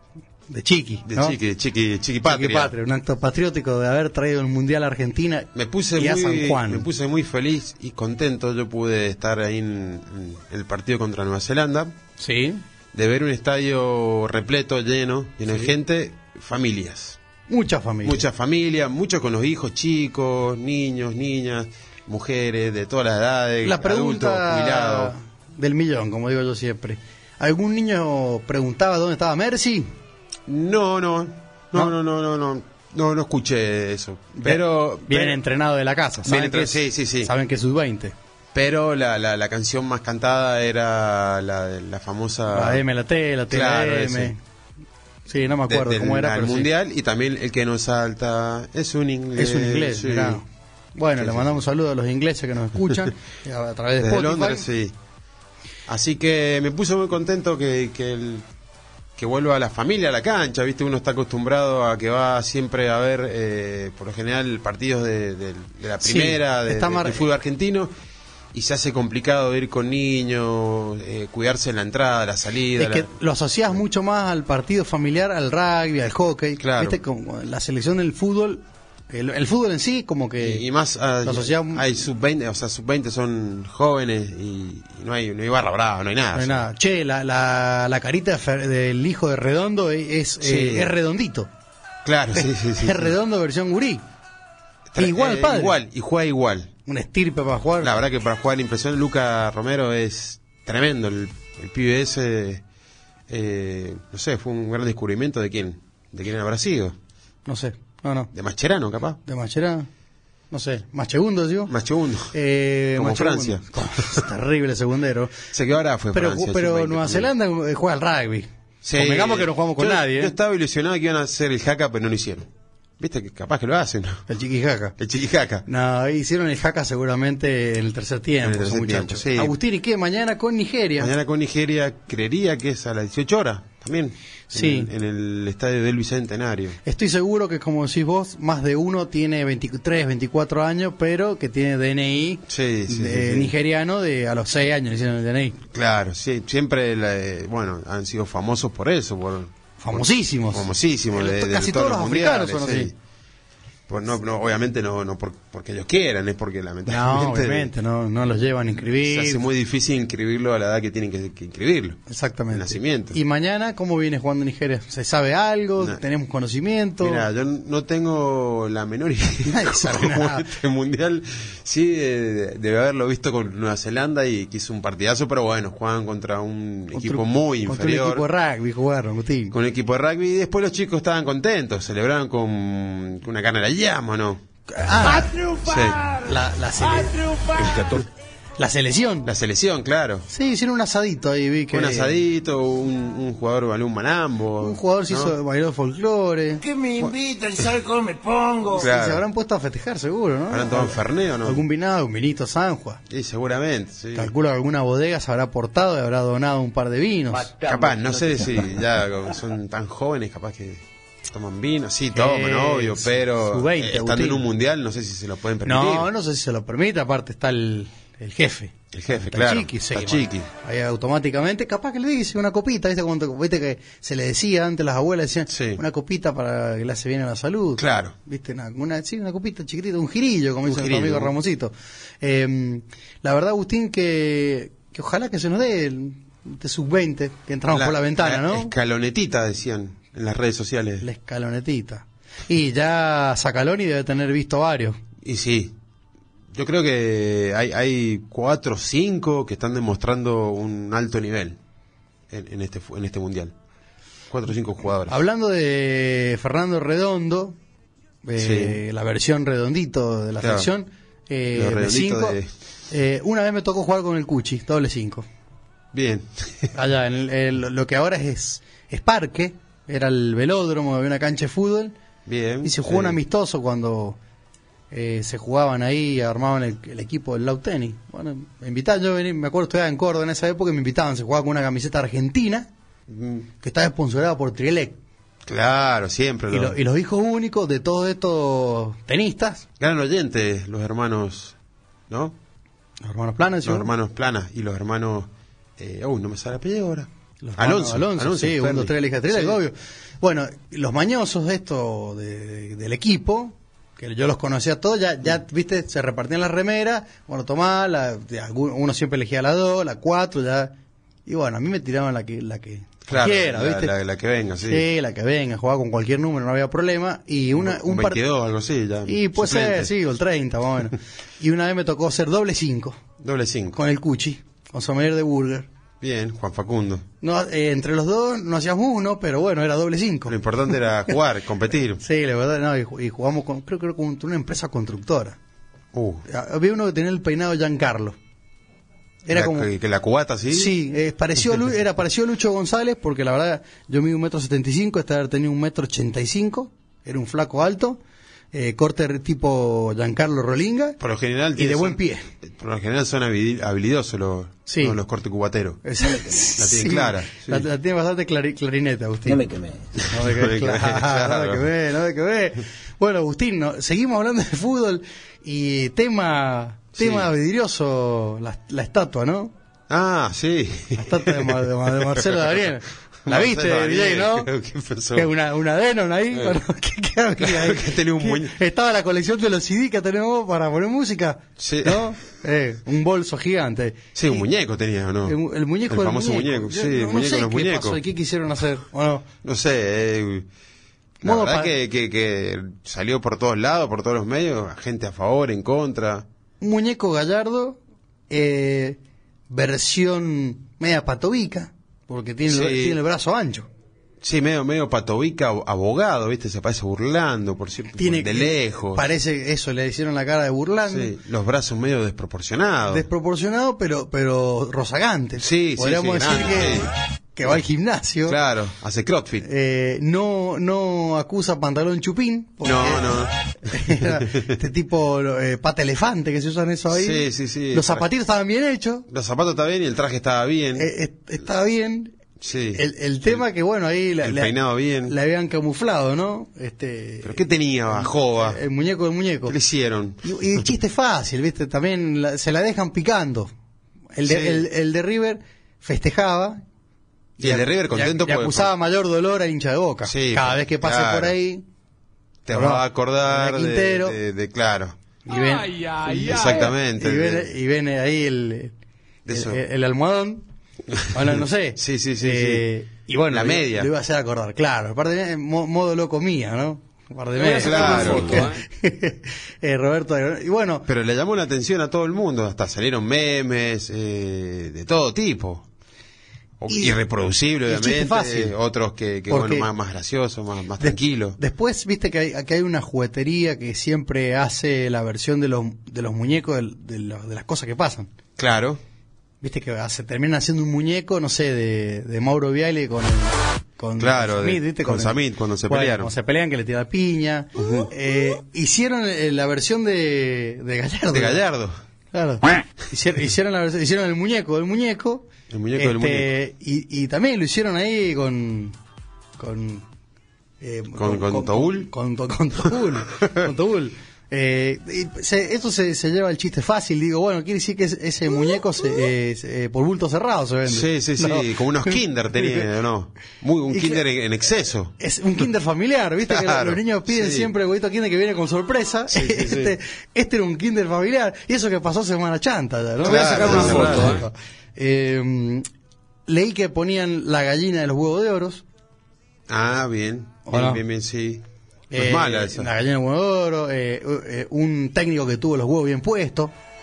de Chiqui. De ¿no? chiqui, chiqui, chiqui Chiqui patria. Patria, un acto patriótico de haber traído el Mundial a Argentina Me puse, y a muy, San Juan. me puse muy feliz y contento. Yo pude estar ahí en, en el partido contra Nueva Zelanda, Sí. de ver un estadio repleto, lleno, lleno de gente, familias. Muchas familias. Muchas familias, muchos con los hijos chicos, niños, niñas, mujeres de todas las edades, La adultos, pregunta jubilados. del millón, como digo yo siempre. ¿Algún niño preguntaba dónde estaba Mercy? No, no, ¿No? no, no, no, no, no, no, no escuché eso. Pero Vienen pero- entrenado de la casa. Saben Vienen que entre- es, sí, sí, sí. Saben que es sub-20. Pero la, la, la canción más cantada era la, de- la famosa. La M, la T, la T, Ah. Claro, la ese. M. Sí, no me de- acuerdo del- cómo era, al pero sí. mundial y también el que nos salta es un inglés. Es un inglés, sí. mirá. Bueno, Sí, le sí, mandamos un saludo a los ingleses que nos escuchan a a través de Desde Spotify. Londres, sí. Así que me puso muy contento que, que, el- que vuelva la familia a la cancha, ¿viste? Uno está acostumbrado a que va siempre a ver, eh, por lo general, partidos de, de- de la Sí, primera, de- está de- mar- del fútbol argentino. Y se hace complicado ir con niños, eh, cuidarse en la entrada, la salida. Es que la- lo asocias mucho más al partido familiar, al rugby, al hockey. Claro. Viste, como la selección del fútbol, el, el fútbol en sí, como que. Y, y más ah, la sociedad- hay sub-20, o sea, sub-20 son jóvenes y, y no hay no hay barra brava, no hay nada. No hay o sea. nada. Che, la, la, la carita de Fer- del hijo de Redondo es, es, Sí. eh, es redondito. Claro, sí, sí, sí. es redondo versión gurí. Tra- igual, eh, padre. Igual, y juega igual. Un estirpe para jugar. La verdad que para jugar impresión, Luca Romero es tremendo. El, el pibe ese, eh, no sé, fue un gran descubrimiento de quién, de quién habrá sido. No sé. No, no. De Mascherano, capaz. De Machera. No sé. Machegundo, digo. Machegundo. Eh, Como Machegundo. Terrible segundero. sé que ahora fue Pero, Francia, pero sub-20 Nueva también. Zelanda eh, juega al rugby. Sí. Convengamos que no jugamos con Yo- nadie. Yo ¿eh? estaba ilusionado que iban a hacer el jaca, pero no lo hicieron. Viste que capaz que lo hacen. El chiquijaca. El chiquijaca. No, hicieron el jaca seguramente en el tercer tiempo, En el tercer esos muchachos. tiempo, sí. Agustín, ¿y qué? Mañana con Nigeria. Mañana con Nigeria, creería que es a las 18 horas también. Sí. En el, en el estadio del Bicentenario. Estoy seguro que, como decís vos, más de uno tiene 23, 24 años, pero que tiene DNI Sí, sí, de- sí, sí. eh, nigeriano de a los 6 años le hicieron el DNI. Claro, sí, siempre, la- eh, bueno, han sido famosos por eso. Por, Famosísimos. famosísimos. de- de Casi todos los mundiales, africanos son sí. así. Pues no, no, obviamente no, no por- porque ellos quieran, es porque lamentablemente No, obviamente, no, no los llevan a se hace inscribir. muy difícil inscribirlo a la edad que tienen que, que inscribirlo. Exactamente. el nacimiento. ¿Y mañana cómo viene jugando Nigeria? ¿Se sabe algo? No. ¿Tenemos conocimiento? Mira, yo no tengo la menor idea Nadie sabe cómo nada. este mundial. Sí, eh, debe haberlo visto con Nueva Zelanda y que hizo un partidazo, pero bueno, juegan contra un Contra equipo un- muy contra un inferior. equipo de rugby jugaron, Agustín. Con un equipo de rugby y después los chicos estaban contentos, celebraron con, con una carne a la llama, ¿no? Ah, Sí. la, la, sele- la selección. La selección, claro. Sí, hicieron un asadito ahí, vi que. Un asadito, un, un jugador baló un manambo. Un jugador se ¿no? hizo bailó folclore. ¿Qué me invitan? ¿Sabes cómo me pongo? Claro. Y se habrán puesto a festejar, seguro, ¿no? Habrán tomado un Fernet, ¿o no? Algún vinado, un vinito Sanjua. Sí, seguramente. sí. Calculo que alguna bodega se habrá aportado y habrá donado un par de vinos. Capaz, no sé si ya como son tan jóvenes, capaz que Toman vino, sí, toman, Eh, obvio, su- pero su 20, eh, estando en Agustín. un mundial no sé si se lo pueden permitir. No, no sé si se lo permite, aparte está el, el jefe. El jefe, Está claro. chiqui, sí, está bueno. chiqui. Ahí automáticamente, capaz que le dice una copita, ¿viste? Cuando, viste que se le decía antes las abuelas, decían, Sí. una copita para que le hace bien a la salud. Claro. ¿Viste? Una, una- sí, una copita chiquitita, un girillo, como Un dice girillo. nuestro amigo Ramosito. Eh, la verdad, Agustín, que, que ojalá que se nos dé el, de sub-20, que entramos por la ventana, la ¿no? Escalonetita, decían en las redes sociales. La escalonetita. Y ya Zacaloni debe tener visto varios. Y sí, yo creo que hay, hay cuatro o cinco que están demostrando un alto nivel en, en este, fu- en este mundial. Cuatro o cinco jugadores. Hablando de Fernando Redondo, eh, la versión redondito de la Claro. sección, eh, Lo de redondito cinco, de- eh, una vez me tocó jugar con el Cuchi, doble 5. Bien. Allá, en el- el- lo que ahora es, es parque, era el velódromo, había una cancha de fútbol, Bien. y se jugó un Eh, amistoso cuando eh, se jugaban ahí, armaban el, el equipo del Lau Tenis. Bueno, me invitaban, yo vení, me acuerdo, estudiaba en Córdoba en esa época, y me invitaban, se jugaba con una camiseta argentina mm, que estaba sponsorada por Trilec. Claro, siempre. Y, lo- lo- y los hijos únicos de todos estos tenistas, Gran oyente, los hermanos, ¿no? los hermanos Planes, Los hermanos Plana y los hermanos... Eh, uy, no me sale el apellido ahora. Alonso, Alonso, sí, Ferri. un, dos, tres, la hija de Trilec, Sí. obvio. Bueno, los mañosos de esto, de- de- del equipo, que yo los conocía todos, ya, ya viste, se repartían las remeras, bueno, tomá, la, de algún- uno siempre elegía la 2, la 4, ya. Y bueno, a mí me tiraban la que, la que Claro, cualquiera, la, ¿viste? la- la que venga, sí. sí. la que venga, jugaba con cualquier número, no había problema. Y una, un, un, par- 22, algo así. Ya, Y puede ser, suplente. sí, o el 30, más o menos. y una vez me tocó hacer doble 5. Doble 5. con el Cuchi, con sommelier de Burger. Bien, Juan Facundo. No, eh, entre los dos no hacíamos uno, pero bueno, era doble cinco. Lo importante era jugar, competir. Sí, la verdad, no, y, ju- y jugamos con, creo que con una empresa constructora. Uh, Ah, Había uno que tenía el peinado Giancarlo. Era la- como... que, que la cubata, ¿sí? Sí, eh, pareció, a Lu- era parecido a Lucho González, porque la verdad, yo mido un metro setenta y cinco, este haber tenido un metro ochenta y cinco, era un flaco alto, eh, corte re- tipo Giancarlo Rolinga, Por lo general. y de son- buen pie. Por lo general son habili- habilidosos los, Sí. los, los cortes cubateros. La tiene clara, sí. La, la tiene bastante clari- clarineta, Agustín. quemé. No me quedé No me quedé, claro, no me claro. quedé, no me quedé. Bueno, Agustín, no- seguimos hablando de fútbol y tema tema Sí. vidrioso, la, la estatua, ¿no? Ah, sí. La estatua de, Mar- de Mar- de Marcelo Gabriel. La Marcelo viste, DJ, Gabriel, ¿no? creo que empezó. Que una, una Denon ahí. Eh. bueno, ¿qué- qué había Claro ahí? que tenía un ¿Qué? muñe- Estaba la colección de los CD que tenemos para poner música. Sí. ¿no? Eh, un bolso gigante. Sí, un Y- muñeco tenía, ¿o ¿no? El, mu- el muñeco El del famoso muñeco, Yo sí, el no, no muñeco sé de los qué muñecos. pasó y qué quisieron hacer, ¿o no? No sé, eh, la Modo verdad pa- que, que- que salió por todos lados, por todos los medios, gente a favor, en contra. un muñeco gallardo, eh, versión media patovica, porque tiene, el, Sí. tiene el brazo ancho. Sí, medio, medio patovica, abogado, ¿viste? Se parece burlando, por cierto, Tiene de lejos. Parece eso, le hicieron la cara de burlando. Sí, los brazos medio desproporcionados. Desproporcionado, pero, pero rozagante. Sí, sí, Podríamos sí, decir grande, que, que va al gimnasio. claro, hace crossfit. Eh, no, no acusa pantalón chupín. porque no, no. era este tipo eh, pata elefante que se usan eso ahí. Sí, sí, sí. Los zapatitos estaban bien hechos. Los zapatos está bien y el traje estaba bien. eh, est- estaba bien. sí. El, el tema que, bueno, ahí la, El la- peinado bien. la habían camuflado, ¿no? Este, ¿Pero qué tenía, Jova? El muñeco del muñeco. ¿Qué le hicieron? Y, y el chiste es fácil, ¿viste? También la- se la dejan picando. El de, Sí. el, el de River festejaba. Y el de River y- contento y porque- acusaba mayor dolor al hincha de boca. Sí, pues, Cada vez que pase claro. por ahí. Te Bueno, va a acordar de de, Quintero. de- de- claro. Y ven, Exactamente. y ven, de- y ven ahí el, De el, eso. el almohadón. Bueno, no sé. Sí, sí, sí, Eh, sí. Y bueno, La lo- media. Lo, iba a hacer acordar, claro. Aparte, eh, mo- modo loco mía, ¿no? Un par de voy a medias. sacar una Claro. Eh, Roberto, Aguilar. y bueno, Pero le llamó la atención a todo el mundo, hasta salieron memes eh, de todo tipo. O- Y- Irreproducible, y chiste obviamente. fácil. Otros que, que, Porque- bueno, más, más graciosos, más, más de- tranquilos. después viste que hay, que hay una juguetería que siempre hace la versión de los, de los muñecos del- de, lo- de las cosas que pasan. Claro. Viste que se termina haciendo un muñeco, no sé, de, de Mauro Viale con el- con Claro, con de- Samit, ¿viste? con el- Samit, cuando se Bueno, pelearon. Cuando se pelean que le tira piña. Eh, hicieron eh, la versión de, de Gallardo. De Gallardo. Claro. Hicieron, hicieron, la versión- hicieron el muñeco, el muñeco. El muñeco del Este, Y, y también lo hicieron ahí con con eh, Con- con Toul. Con, con, con Toul. con Toul. Eh, y se- esto se, se lleva el chiste fácil, digo, bueno, quiere decir que es- ese muñeco se- eh, se- eh, por bulto cerrado se vende. Sí, sí, sí, No. como unos kinder tenía, ¿no? Muy, un Y kinder en, en exceso. Es un kinder familiar, viste que Claro, los niños piden sí. siempre el huevito kinder que viene con sorpresa. Sí, sí, sí. este, este era un kinder familiar. Y eso que pasó semana chanta, ya, ¿no? Claro, Voy a sacar una sí, foto, claro. Ojo. Eh, leí que ponían la gallina de los huevos de oros. Ah, bien. ¿O Bien, no? bien, bien, sí. No Eh, es mala esa. La gallina de huevo de oro. eh, u- eh, un técnico que tuvo los huevos bien puestos.